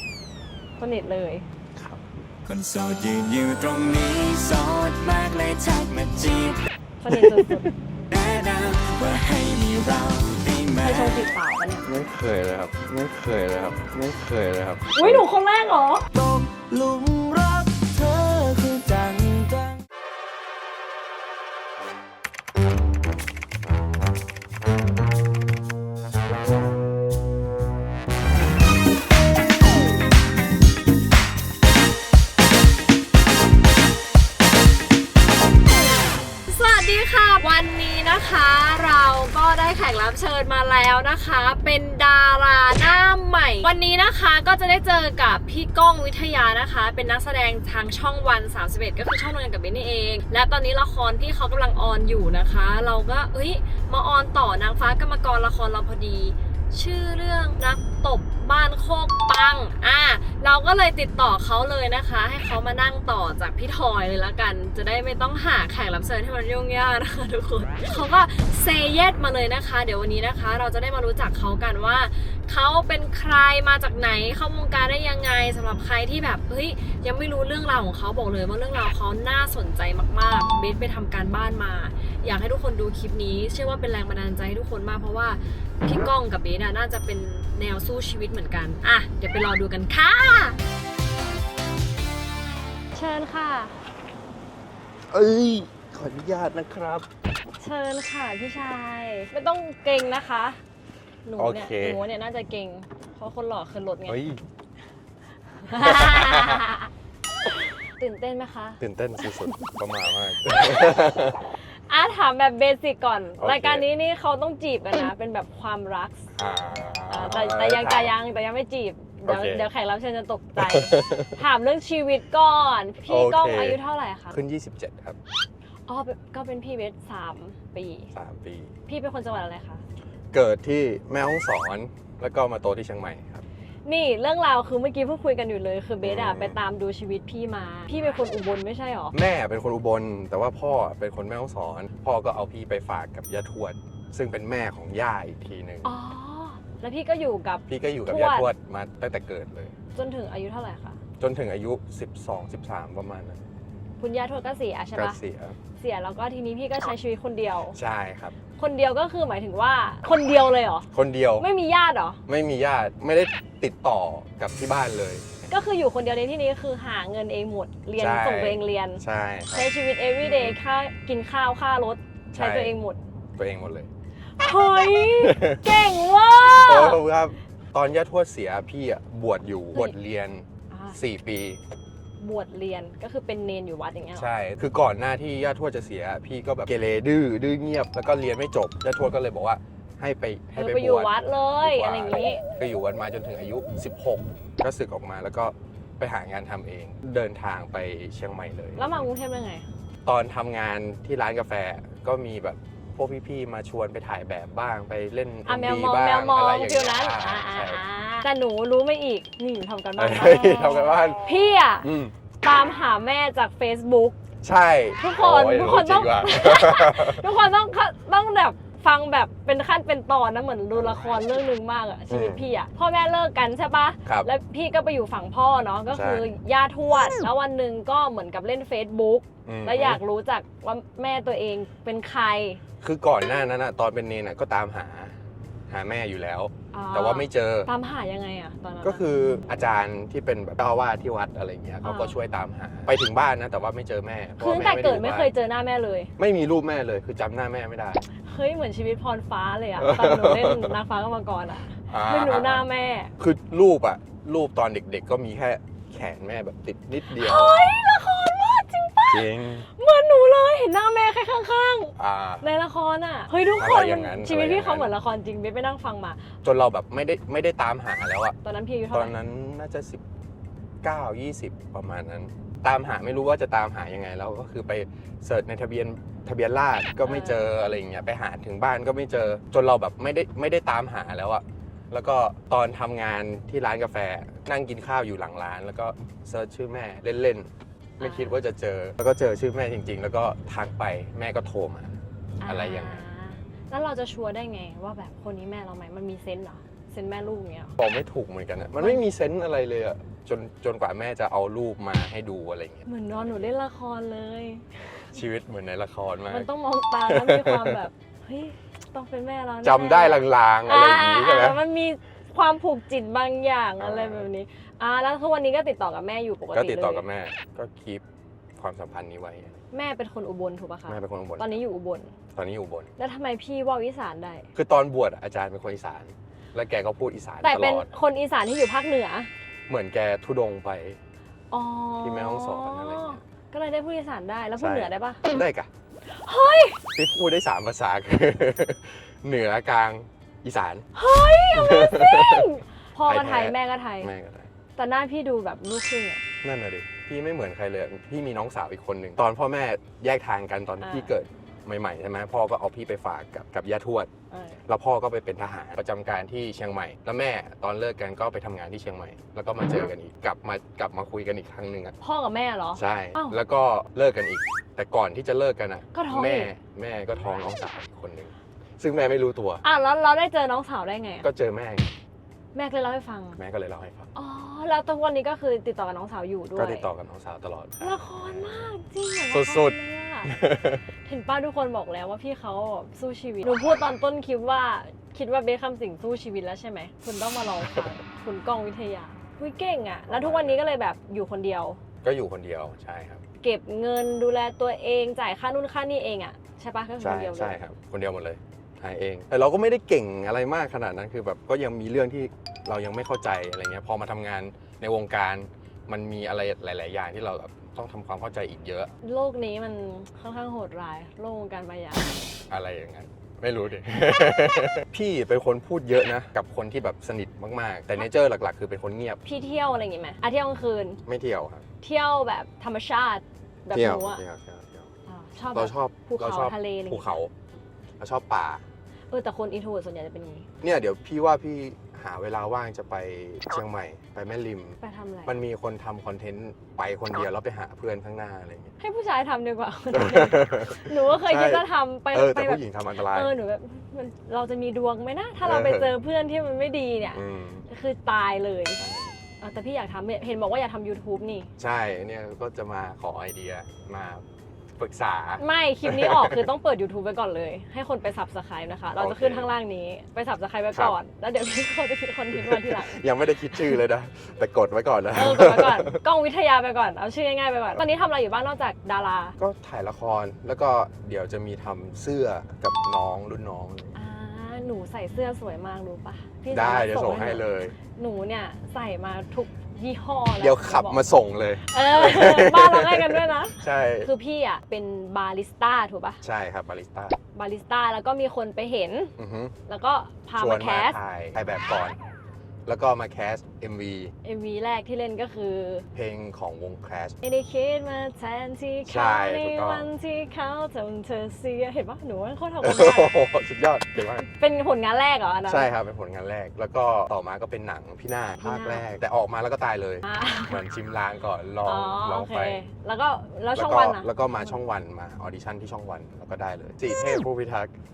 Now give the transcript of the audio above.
สนิทเลย คนโสดยืนอยู่ตรงนี้โสดมากเลยทักมาจีบ สนิทสุดแนะนำ ว่าให้มีเราได้ไหๆมเคยชมจีบสาวปะเนี่ยไม่เคยเลยครับ ไม่เคยเลยครับ ไม่เคยเลยครับ อุ้ยหนูคนแรกเหรอ ตกหลุมรักเธอคือจังจัง แขกรับเชิญมาแล้วนะคะ เป็นดาราหน้าใหม่ วันนี้นะคะก็จะได้เจอกับพี่ก้องวิทยานะคะ เป็นนักแสดงทางช่องวัน 31 ก็คือช่องเดียวกันกับเบนนี่เอง และตอนนี้ละครที่เขากำลังออนอยู่นะคะ เราก็เอ้ยมาออนต่อนางฟ้ากรรมกรละครเราพอดี ชื่อเรื่องนักตบ บ้านโคกปัง อะเราก็เลยติดต่อเขาเลยนะคะ ให้เขามานั่งต่อจากพี่ทอยเลยละกัน จะได้ไม่ต้องหาแขกรับเชิญให้มันยุ่งยากนะคะทุกคนเขาก็เซเยสมาเลยนะคะ เดี๋ยววันนี้นะคะ เราจะได้มารู้จักเขากันว่าเขาเป็นใครมาจากไหนเข้าวงการได้ยังไงสำหรับใครที่แบบเฮ้ยยังไม่รู้เรื่องราวของเขาบอกเลยว่าเรื่องราวเขาน่าสนใจมากๆเบสไปทำการบ้านมา อยากให้ทุกคนดูคลิปนี้ เชื่อว่าเป็นแรงบันดาลใจให้ทุกคนมากเพราะว่าพี่ก้องกับเบสน่าจะเป็นแนวสู้ชีวิตเหมือนกัน อะ เดี๋ยวไปรอดูกันค่ะ เชิญค่ะ เอ้ย ขออนุญาตนะครับ เชิญค่ะพี่ชาย ไม่ต้องเก่งนะคะ หนูเนี่ย โอเค หนูเนี่ยน่าจะเก่งเพราะคนหล่อขึ้นรถไง เฮ้ย ตื่นเต้นไหมคะ ตื่นเต้นสุดๆ ประมาณมาก อะถามแบบเบสิกก่อน โอเค รายการนี้นี่เขาต้องจีบกันนะ เป็นแบบความรัก อ่าอ่า แต่แต่ยังแต่ยังแต่ยังไม่จีบ เดี๋ยวโอเคเดี๋ยวแขกรับเชิญจะตกใจ ถามเรื่องชีวิตก่อน พี่โอเค ก้องอายุเท่าไหร่คะขึ้น 27 ครับ อ๋อเป็นก็เป็นพี่เวทสามปี 3 ปี พี่เป็นคนจังหวัดอะไรคะ เกิดที่แม่ฮ่องสอน แล้วก็มาโตที่เชียงใหม่ครับ นี่เรื่องราวคือเมื่อกี้เพิ่งคุยกันอยู่เลย คือเบสอะอืม ไปตามดูชีวิตพี่มา พี่เป็นคนอุบลไม่ใช่หรอ แม่เป็นคนอุบล แต่ว่าพ่อเป็นคนแม่ฮ่องสอน พ่อก็เอาพี่ไปฝากกับย่าทวด ซึ่งเป็นแม่ของย่าอีกทีหนึ่ง อ๋อ แล้วพี่ก็อยู่กับ พี่ก็อยู่กับทวดย่าทวดมาตั้งแต่เกิดเลย จนถึงอายุเท่าไหร่คะจนถึงอายุ 12 13 ประมาณนั้นคุณย่าทวดก็เสียใช่ก็ปะเสียเสียแล้วก็ทีนี้พี่ก็ใช้ชีวิตคนเดียว ใช่ครับ คนเดียวก็คือหมายถึงว่าคนเดียวเลยเหรอ คนเดียวไม่มีญาติเหรอ ไม่มีญาติไม่ได้ติดต่อกับที่บ้านเลย ก็คืออยู่คนเดียวในที่นี้คือหาเงินเองหมด เรียนใช่ ส่งตัวเองเรียน ใช่ครัใช้บชีวิต everyday ค่ากินข้าวค่ารถ ใช้ใช่ ตัวเองหมด ตัวเองหมดเลย เฮ้ย เก่งว่ะ โอ้ครับ ตอนย่าทวดเสียพี่อะบวชอยู่เฮ้ยบวชเรียนอ่า4ปี บวชเรียนก็คือเป็นเนนอยู่วัดอย่างเงี้ยเหรอใช่ คือก่อนหน้าที่ย่าทวดจะเสีย พี่ก็แบบเกเรดื้อดื้อเงียบ แล้วก็เรียนไม่จบย่าทวดก็เลยบอกว่าให้ไปเอให้อไปไปอบยู่วช วัดเลยดีกว่าอะไรอย่างงี้ ก็อยู่วัดมาจนถึงอายุ 16 ก็สึกออกมาแล้วก็ไปหางานทำเอง เดินทางไปเชียงใหม่เลย แล้วมากรุงเทพได้ไง ตอนทำงานที่ร้านกาแฟก็มีแบบพ วกพี่ๆมาชวนไปถ่ายแบบบ้างไปเล่นอะแมว MV มองบ้างแมวมองอะไรอย่างฟิเงี้วยนั้นอ่าอ่าอ่าใช่อ่าแต่หนูรู้ไม่อีก นี่หนูทำกันบ้านเฮ้ยทำกันบ้านพี่อะอืมตามหาแม่จาก Facebook ใช่ทุกคนโยทุกคนรู้จริต้อง ว่ะ ทุกคนต้องต้องแบบ ฟังแบบเป็นขั้นเป็นตอนนะเหมือนดูละครเรื่องหนึ่งมากอะชีวิตอืมพี่อะพ่อแม่เลิกกันใช่ปะครับแล้วพี่ก็ไปอยู่ฝั่งพ่อเนาะก็คือใช่ย่าทวดแล้ววันหนึ่งก็เหมือนกับเล่น Facebook มแล้วอยากรู้จักว่าแม่ตัวเองเป็นใคร คือก่อนหน้านั้นอะตอนเป็นเนนอะก็ตามหา หาแม่อยู่แล้วอ่าแต่ว่าไม่เจอ ตามหายังไงอะตอนนั้น ก็คืออาจารย์ที่เป็นแบบเจ้าอาวาสที่วัดอะไรเงี้ยเขาก็ช่วยตามหา ไปถึงบ้านนะ แต่ว่าไม่เจอแม่เพคือราะตั้ว่างแต่แม่เกิดอไม่บ้านเคยเจอหน้าแม่เลย ไม่มีรูปแม่เลย คือจำหน้าแม่ไม่ได้เฮ้ยเหมือนชีวิตพรฟ้าเลยอะตอนหนูเล่นนางฟ้ากรรมกรอะอ่าไม่รู้หน้าแม่ คือรูปอะรูปตอนเด็กๆ ก็มีแค่แขนแม่แบบติดนิดเดียว เฮ้ยละครมาก จริงปะจริง เหมือนหนูเลยเห็นหน้าแม่แค่ข้างๆอ่าในละครอะเฮ้ยทุกคอะนไรอย่างนั้นชีวิตอะไรอย่างนั้นพี่เขาเหมือนละครจริงเบสไปนั่งฟังมาจนเราแบบไม่ได้ไม่ได้ตามหาแล้วอะตอนนั้นพี่อายุตเท่าอไหนร่นั้นน่าจะ 19 20 ประมาณนั้น ตามหาไม่รู้ว่าจะตามหายังไงแล้วก็คือไปเสิร์ชในทะเบียนทะเบียนราษฎร์ก็ไม่เจออะไรอย่างเงี้ยไปหาถึงบ้านก็ไม่เจอ จนเราแบบไม่ได้ไม่ได้ตามหาแล้วอะแล้วก็ตอนทำงานที่ร้านกาแฟนั่งกินข้าวอยู่หลังร้าน แล้วก็เซิร์ชชื่อแม่เล่นๆ ไม่คิดว่าจะเจอ แล้วก็เจอชื่อแม่จริง ๆ แล้วก็ทักไปแม่ก็โทรมา อะไรอย่างนั้นแล้วเราจะชัวร์ได้ไงว่าแบบคนนี้แม่เราไหมมันมีเซนส์เหรอเซนส์แม่ลูกอย่างเงี้ยเหรอบอกไม่ถูกเหมือนกันนะมันไม่มีเซนส์อะไรเลยอะจนจนกว่าแม่จะเอารูปมาให้ดูอะไรอย่างเงี้ยเหมือนนอนหนูเล่นละครเลย ชีวิตเหมือนในละครมากมันต้องมองตาแล้วมีความแบบเฮ้ยต้องเป็นแม่เราแน่จำได้ลางๆอะไรอย่างนี้ใช่ไหมอ่ามันมี ความผูกจิตบางอย่างอ่า อะไรแบบนี้อ่าแล้วทุกวันนี้ก็ติดต่อกับแม่อยู่ปกติก็ติดต่อเลยกับแม่ ก็คีปความสัมพันธ์นี้ไว้ แม่เป็นคนอุบลถูกปะคะแม่เป็นคนอุบลตอนนี้อยู่อุบลตอนนี้อยู่อุบล แล้วทำไมพี่ว่าอีสานได้ คือตอนบวชอะอาจารย์เป็นคนอีสาน แล้วแกก็พูดอีสานแต่ตเป็ลนอด คนอีสานที่อยู่ภาคเหนือเหมือนแกทุดงไป อ๋อที่แม่ฮ่องสอนอะไรอย่างเงี้ย ก็เลยได้พูดอีสานได้แล้วพูดใช่เหนือได้ปะได้กะเฮ้ยที่พูดได้สามภาษาคือ เหนือกลาง อีสานพ่อก็ไทยไทยแท้แม่ก็ไทย แม่ก็ได้ แต่หน้าพี่ดูแบบลูกครึ่งอะ นั่นน่ะดิ พี่ไม่เหมือนใครเลย พี่มีน้องสาวอีกคนหนึ่ง ตอนพ่อแม่แยกทางกันตอนที่อ่า พี่เกิดใหม่ๆใช่ไหมพ่อก็เอาพี่ไปฝากกับกับย่าทวด เออแล้วพ่อก็ไปเป็นทหารประจำการที่เชียงใหม่ แล้วแม่ตอนเลิกกันก็ไปทำงานที่เชียงใหม่ แล้วก็มาเจอกันอีก กลับมากลับมาคุยกันอีกครั้งหนึ่งอะ พ่อกับแม่เหรอ ใช่ อ้าวแล้วก็เลิกกันอีก แต่ก่อนที่จะเลิกกันอะ ก็ท้องแม่อีกแม่ก็ท้องน้องสาวอีกคนหนึ่ง ซึ่งแม่ไม่รู้ตัวอะแล้วเราได้เจอน้องสาวได้ไงอะก็เจอแม่แม่ก็เลยเล่าให้ฟัง แม่ก็เลยเล่าให้ฟัง อ๋อ แล้วทุกวันนี้ก็คือติดต่อกับน้องสาวอยู่ด้วยก็ติดต่อกับน้องสาวตลอด ละครมากจริงเหรอสุดๆเห็นป้าทุกคนบอกแล้วว่าพี่เขาสู้ชีวิต หนูพูดตอนต้นคลิปว่าคิดว่าเบคคำสิงสู้ชีวิตแล้วใช่ไหม คุณต้องมาลองฟัง คุณก้องวิทยาคุยเก่งอะแล้วทุกวันนี้ก็เลยแบบอยู่คนเดียว ก็อยู่คนเดียวใช่ครับ เก็บเงินดูแลตัวเองจ่ายค่านู่นค่านี่เองอะใช่ปะก็คือใช่คนเดียวเลยใช่ครับ คนเดียวหมดเลย หาเอง แต่เราก็ไม่ได้เก่งอะไรมากขนาดนั้นคือแบบก็ยังมีเรื่องที่เรายังไม่เข้าใจอะไรเงี้ยพอมาทำงานในวงการมันมีอะไรหลาย ๆ อย่างที่เราแบบต้องทำความเข้าใจอีกเยอะ โลกนี้มันค่อนข้างโหดร้าย โลกวงการมายาอะไรอย่างนั้นไม่รู้ดิ พี่เป็นคนพูดเยอะนะ กับคนที่แบบสนิทมาก ๆ แต่เนเจอร์หลัก ๆ คือเป็นคนเงียบ พี่เที่ยวอะไรอย่างงี้ไหมอะเที่ยวกลางคืน ไม่เที่ยวครับ เที่ยวแบบธรรมชาติแบบเที่หยวนูอะเที่ยวเที่ยวเที่ยวอ่าชอบเราแบบชอบภูเขาเราชอบทะเลอะไรอย่างภูงี้เขาเราชอบป่า เออแต่คนอินโทรส่วนใหญ่จะเป็นอย่างนี้เนี่ยเดี๋ยวพี่ว่าพี่หาเวลาว่างจะไปเชียงใหม่ไปแม่ริม ไปทำอะไรมันมีคนทำคอนเทนต์ไปคนเดียวแล้วไปหาเพื่อนข้างหน้าอะไรอย่างเงี้ย ให้ผู้ชายทำดีกว่า หนูก็เคยคิดจะทำไปเออไปแต่แบบผู้หญิงทำอันตรายเออหนูแบบมันเราจะมีดวงไหมนะถ้าเราไปเจอเพื่อนที่มันไม่ดีเนี่ยมคือตายเลยเออแต่พี่อยากทำเห็นบอกว่าอยากทำ YouTube นี่ ใช่เนี่ยก็จะมาขอไอเดียมา ปรึกษา ไม่คลิปนี้ออกคือต้องเปิด YouTube ไว้ก่อนเลย ให้คนไป subscribe นะคะ เราจะขึ้นโอเคข้างล่างนี้ไป subscribe ไว้ครับก่อน แล้วเดี๋ยวพี่เขาจะคิดคอนเทนต์มาทีหลังยังไม่ได้คิดชื่อเลยนะ แต่กดไว้ก่อนนะเออกดไว้ก่อนกล้องวิทยาไปก่อนเอาชื่อง่ายๆไปก่อนตอนนี้ทำอะไรอยู่บ้างนอกจากดาราก็ถ่ายละครแล้วก็เดี๋ยวจะมีทำเสื้อกับน้องรุ่นน้อง อ่าหนูใส่เสื้อสวยมากรู้ปะพี่ได้สามารถเดี๋ยวส่งให้หนูเลย หนูเนี่ยใส่มาทุก ยี่ห้อแล้วเดี๋ยวขับมาส่งเลย เออบ้านเราใกล้กันด้วยนะ ใช่ คือพี่อะเป็นบาริสต้าถูกปะใช่ครับบาริสต้าบาริสต้าแล้วก็มีคนไปเห็น อือฮึแล้วก็พาชวมานแคมาสถ่ายถ่ายแบบก่อน แล้วก็มาแคส MV MV แรกที่เล่นก็คือ เพลงของวง Crash ไม่ได้คิดมาแทนที่ใช่เขาในถูกต้อง วันที่เขาจนเธอเสียเห็นปะหนูว่าโคตรทำโอ้กันได้โหสุดยอดเก่งมาก เป็นผลงานแรกเหรออันนั้นใช่ครับเป็นผลงานแรก แล้วก็ต่อมาก็เป็นหนังพี่นาคพี่นาคภาคแรก แต่ออกมาแล้วก็ตายเลย อ่าเหมือนชิมลางก่อนลองอ๋อลองโอเค ไป แล้วก็แล้วช่องก็วันอะแล้วก็มาช่องวันมาออดิชั่นที่ช่องวันแล้วก็ได้เลย สีเทพผู้พิทักษ์